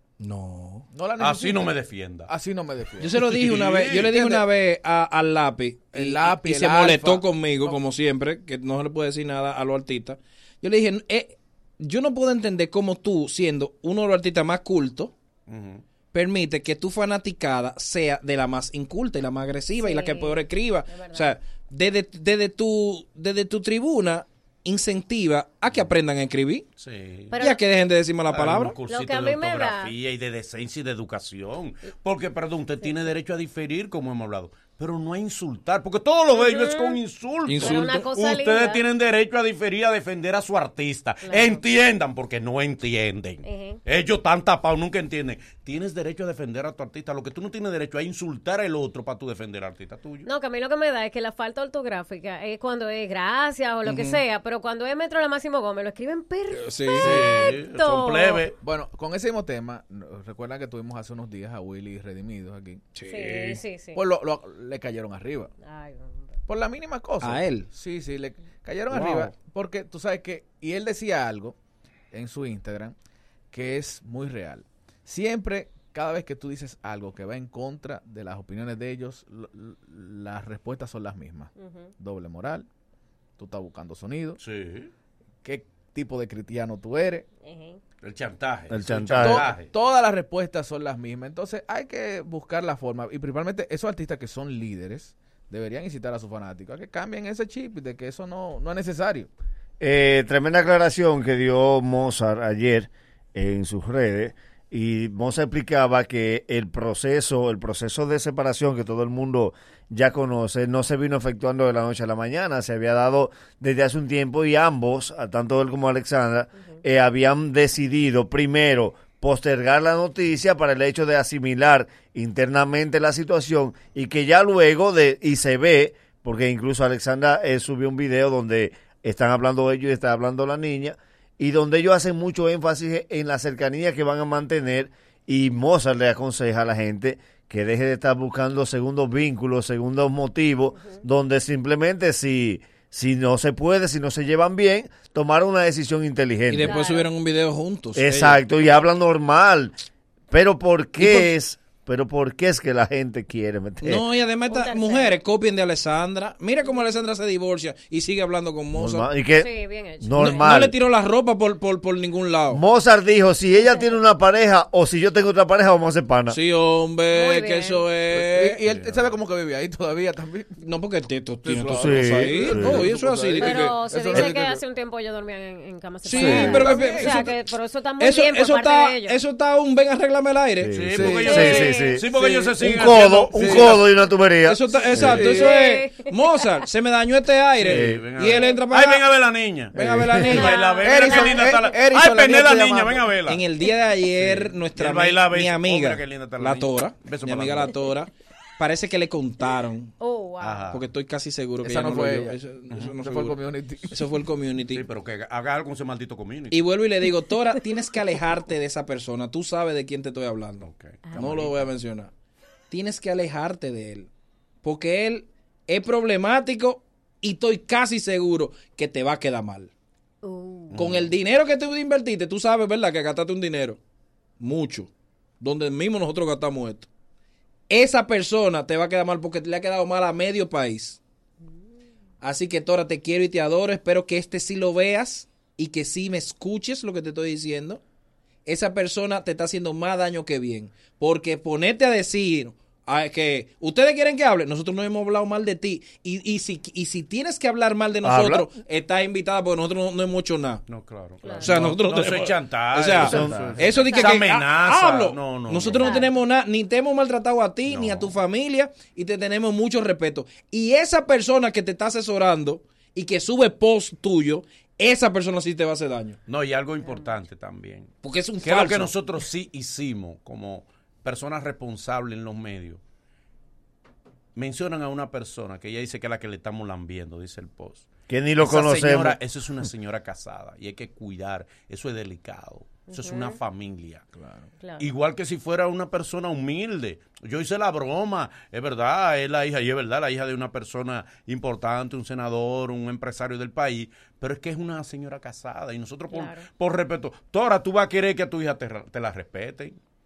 No. No la necesitan. Así no me defienda. Ah, Así no me defiendo. Yo se lo dije una vez, yo le dije una vez a- al lápiz. y- El lápiz, Y, se el molestó alfa. conmigo, No. como siempre, que no se le puede decir nada a los artistas. Yo le dije, eh, yo no puedo entender cómo tú, siendo uno de los artistas más cultos, Ujú. permite que tu fanaticada sea de la más inculta y la más agresiva y Sí, la que peor escriba. es verdad. O sea, desde, desde, tu, desde tu tribuna incentiva a que aprendan a escribir Sí. Pero- y a que dejen de decir mala Hay palabra. Un cursito Lo que a de mí me da- ortografía y de decencia y de educación. Porque, perdón, usted tiene derecho a diferir, como hemos hablado. Pero no a insultar, porque todo lo de ellos es con insultos. Insulto. Pero Mm. una cosa Ustedes linda. tienen derecho a diferir, a defender a su artista. Claro. Entiendan, porque no entienden. Ujú. Ellos están tapados, nunca entienden. Tienes derecho a defender a tu artista. Lo que tú no tienes derecho a insultar al otro para tú defender al artista tuyo. No, que a mí lo que me da es que la falta ortográfica es cuando es gracias o lo que sea, pero cuando es Metro la Máximo Gómez lo escriben perfecto. Sí. Sí, son plebes. Bueno, con ese mismo tema, no- recuerdan que tuvimos hace unos días a Willy Redimidos aquí. Sí, sí, sí. Pues lo- lo- le cayeron arriba. Ay, Por la mínima cosa. ¿A él? Sí, sí, le cayeron Wow. arriba. Porque tú sabes que, y él decía algo en su Instagram que es muy real. Siempre, cada vez que tú dices algo que va en contra de las opiniones de ellos, lo- l- las respuestas son las mismas. ujú. Doble moral, tú estás buscando sonido, Sí. qué tipo de cristiano tú eres. Ujú. El chantaje. El Es un chantaje. To- todas las respuestas son las mismas. Entonces hay que buscar la forma. Y principalmente esos artistas que son líderes deberían incitar a sus fanáticos a que cambien ese chip de que eso no, no es necesario. Eh, tremenda aclaración que dio Mozart ayer en sus redes. Y Mozart explicaba que el proceso, el proceso de separación que todo el mundo ya conoce, no se vino efectuando de la noche a la mañana, se había dado desde hace un tiempo y ambos, a tanto él como Alexandra, eh, habían decidido primero postergar la noticia para el hecho de asimilar internamente la situación y que ya luego de, y se ve, porque incluso Alexandra eh, subió un video donde están hablando ellos y está hablando la niña, y donde ellos hacen mucho énfasis en la cercanía que van a mantener y Mozart le aconseja a la gente que deje de estar buscando segundos vínculos, segundos motivos, donde simplemente si, si no se puede, si no se llevan bien, tomar una decisión inteligente. Y después Claro. subieron un video juntos. Exacto, y habla normal. Pero ¿por ¿Y qué por- es Pero ¿por qué es que la gente quiere Eh, meter? No, y además Un estas tercero. mujeres copien de Alessandra. Mira cómo Alessandra se divorcia y sigue hablando con Mozart. Normal- y que- Sí, bien hecho. Eh, No- normal. No, le tiró la ropa por, por, por ningún lado. Mozart dijo, si ella tiene una pareja o si yo tengo otra pareja, vamos a ser panas. Sí, Muy hombre, bien. que eso Eh, es. y, y él sabe cómo que vive ahí todavía también. No, porque te, tú tienes Sí, tus sí, cosas ahí. sí. No, y eso es así. de que- Pero se Eso dice es- que hace un tiempo ellos dormían en, en camas Sí, separadas. pero que- o sea, eso- que por eso está muy que- eso, bien por eso, parte está, de ellos. eso está un ven, arreglame el aire. Sí, Sí, sí, porque ellos- sí, sí, sí. Sí, porque ellos se Un siguen codo, haciendo- un sí. codo y una tubería. Eso está- Exacto, eso es. Mozart, se me dañó este aire. Sí, ven a y él ver. entra para Ay, acá. ven a ver la niña. Ven a ver la niña. Eh. eh, Baila, ven, mira Erison, qué linda está la- Er- Erison, Ay, la perdé niña la está niña, llamando. ven a verla. En el día de ayer, nuestra Él ami- baila, mi ves, amiga, hombre, qué linda está la la niña. Tora, Beso mi para la amiga la niña. Tora, parece que le contaron. Oh, wow. Ajá. Porque estoy casi seguro que Esa ella no lo fue oyó. ella. Eso, eso no Se fue seguro. el community. Eso fue el community. Sí, pero que haga algo con ese maldito community. Y vuelvo y le digo, Tora, tienes que alejarte de esa persona. Tú sabes de quién te estoy hablando. Ok. No lo voy a mencionar. Tienes que alejarte de él. Porque él es problemático y estoy casi seguro que te va a quedar mal. Uh. Con el dinero que tú invertiste, tú sabes, ¿verdad? Que gastaste un dinero. Mucho. Donde mismo nosotros gastamos esto. Esa persona te va a quedar mal porque le ha quedado mal a medio país. Así que Tora, te quiero y te adoro. Espero que este sí lo veas y que sí me escuches lo que te estoy diciendo. Esa persona te está haciendo más daño que bien. Porque ponerte a decir ah, que ustedes quieren que hable, nosotros no hemos hablado mal de ti. Y, y si, y si tienes que hablar mal de Habla. nosotros, estás invitada porque nosotros no, no hemos hecho nada. No, claro. claro. O sea, No, nosotros no tenemos- soy chantaje. O sea, no soy chantaje. eso de que, Esa que- ah, amenaza. hablo. No, no, Nosotros no, no. tenemos nada, ni te hemos maltratado a ti, No. ni a tu familia, y te tenemos mucho respeto. Y esa persona que te está asesorando y que sube post tuyo, esa persona sí te va a hacer daño. No, y algo importante también. Porque es un Que es lo falso. que nosotros sí hicimos como personas responsables en los medios. Mencionan a una persona que ella dice que es la que le estamos lambiendo, dice el post. Que ni lo Esa conocemos. señora- eso es una señora casada y hay que cuidar. Eso es delicado. Eso es una familia. Claro. Igual que si fuera una persona humilde. Yo hice la broma, es verdad, es la hija, y es verdad, la hija de una persona importante, un senador, un empresario del país, pero es que es una señora casada y nosotros por, Claro. por respeto. Tora, tú vas a querer que a tu hija te, ra- te la respeten.